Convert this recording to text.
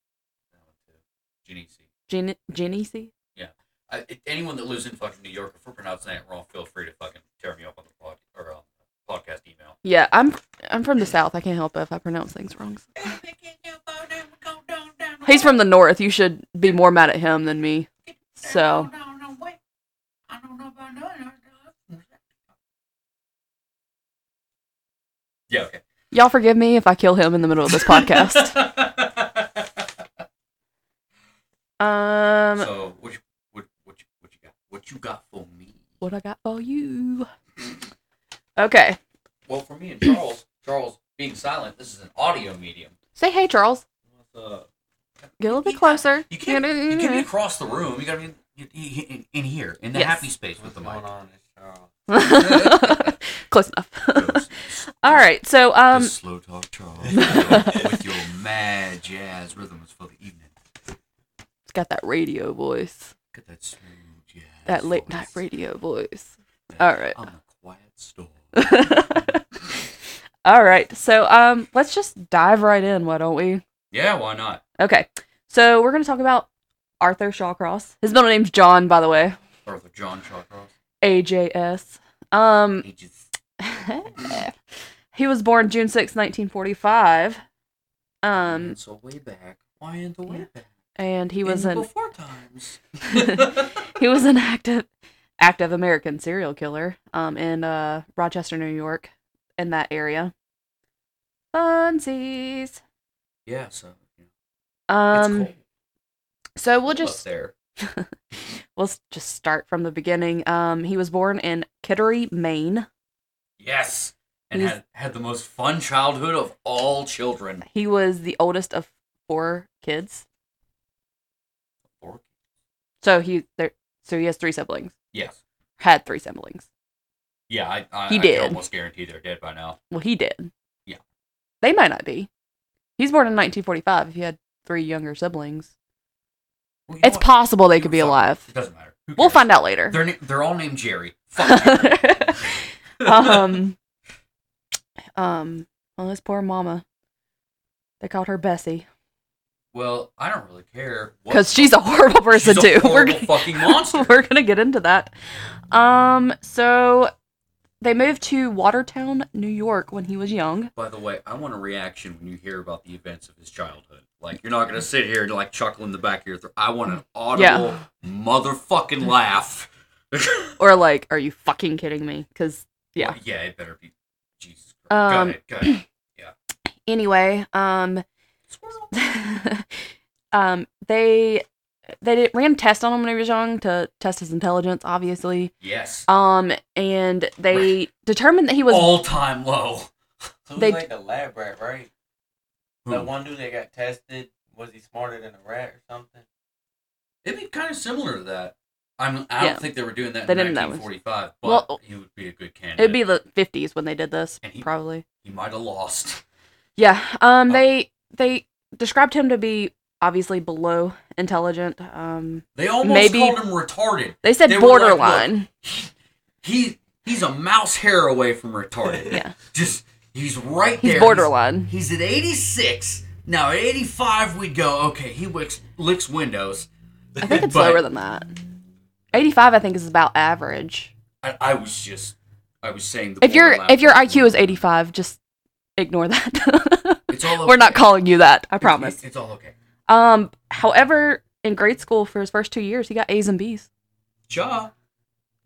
Genesee. Gen- Genesee. E I, if anyone that lives in fucking New York, if we're pronouncing that wrong, feel free to fucking tear me up on the pod or um, podcast email. Yeah, I'm I'm from the South. I can't help it if I pronounce things wrong. He's from the North. You should be more mad at him than me. So, Yeah. Okay. y'all forgive me if I kill him in the middle of this podcast. um, so what you, what, what, you, what you got? What you got for me? what I got for you? Okay, Well, for me and Charles, Charles being silent, this is an audio medium. say hey, Charles. Uh, Get a little bit closer. you can't you can't be across the room. You gotta be in, in, in here in the Yes. happy space with the mic. Close enough. All right, so um, This slow talk, Charles, with your mad jazz rhythms for the evening. It's got that radio voice, Get that smooth jazz. that late night voice. radio voice. That- All right. I'm a quiet storm. All right. So, um, let's just dive right in, why don't we? yeah, why not? Okay. So, we're going to talk about Arthur Shawcross. His middle name's John, by the way. Arthur John Shawcross. AJS. Um, He just he was born June 6, 1945. Um, so way back. Why in the way back? and he was in an before times. he was an active active American serial killer um in uh Rochester, New York, in that area. Funsies. yeah, so you know, it's Um cold. so we'll Cold up just there. we'll s- just start from the beginning. Um he was born in Kittery, Maine. Yes. And He's- had, had the most fun childhood of all children. He was the oldest of four kids. Or- So he there so he has three siblings. Yes. Had three siblings. Yeah, I, I, He I can did. almost guarantee they're dead by now. Well, he did. Yeah. They might not be. He's born in 1945 if he had three younger siblings. Well, you know It's what? possible they You could be fuck- alive. It doesn't matter. Who We'll cares? find out later. They're, na- they're all named Jerry. Fuck Jerry. um, um, well, this poor mama. They called her Bessie well, I don't really care. what because the- she's a horrible person she's too. A We're horrible gonna- fucking monster. We're gonna get into that. Um, so they moved to Watertown, New York, when he was young. By the way, I want a reaction when you hear about the events of his childhood. Like, you're not going to sit here and, like, chuckle in the back of your throat. I want an audible motherfucking laugh or like, are you fucking kidding me? Because Yeah. Well, yeah, it better be. Jesus Christ. Um, got it. Got it. anyway, um, Squirrel. um, they they did, ran tests on him when he was young to test his intelligence, obviously. Yes. Um, and they determined that he was All time low. Who's They- like a lab rat, right? Hmm. Hmm. That one dude that got tested was he smarter than a rat or something? It'd be kind of similar to that. I'm, I Yeah. don't think they were doing that They in didn't that was- 1945, but Well, he would be a good candidate. it'd be the fifties when they did this, And he- probably. he might have lost. Yeah. Um, Oh. they they described him to be obviously below intelligent. Um, They almost Maybe- called him retarded. they said They were like, "Look, borderline. He he's a mouse hair away from retarded. Yeah. Just he's right there. He's borderline. He's, he's at 86. Now at 85 we'd go, okay, he licks, licks windows. I think it's but- lower than that. Eighty-five, I think, is about average. I, I was just I was saying the If your borderline if your person. IQ is eighty-five, just ignore that. It's all okay. We're not calling you that. I It's- promise. It's, it's all okay. Um, however, in grade school for his first two years, he got A's and B's. Cha.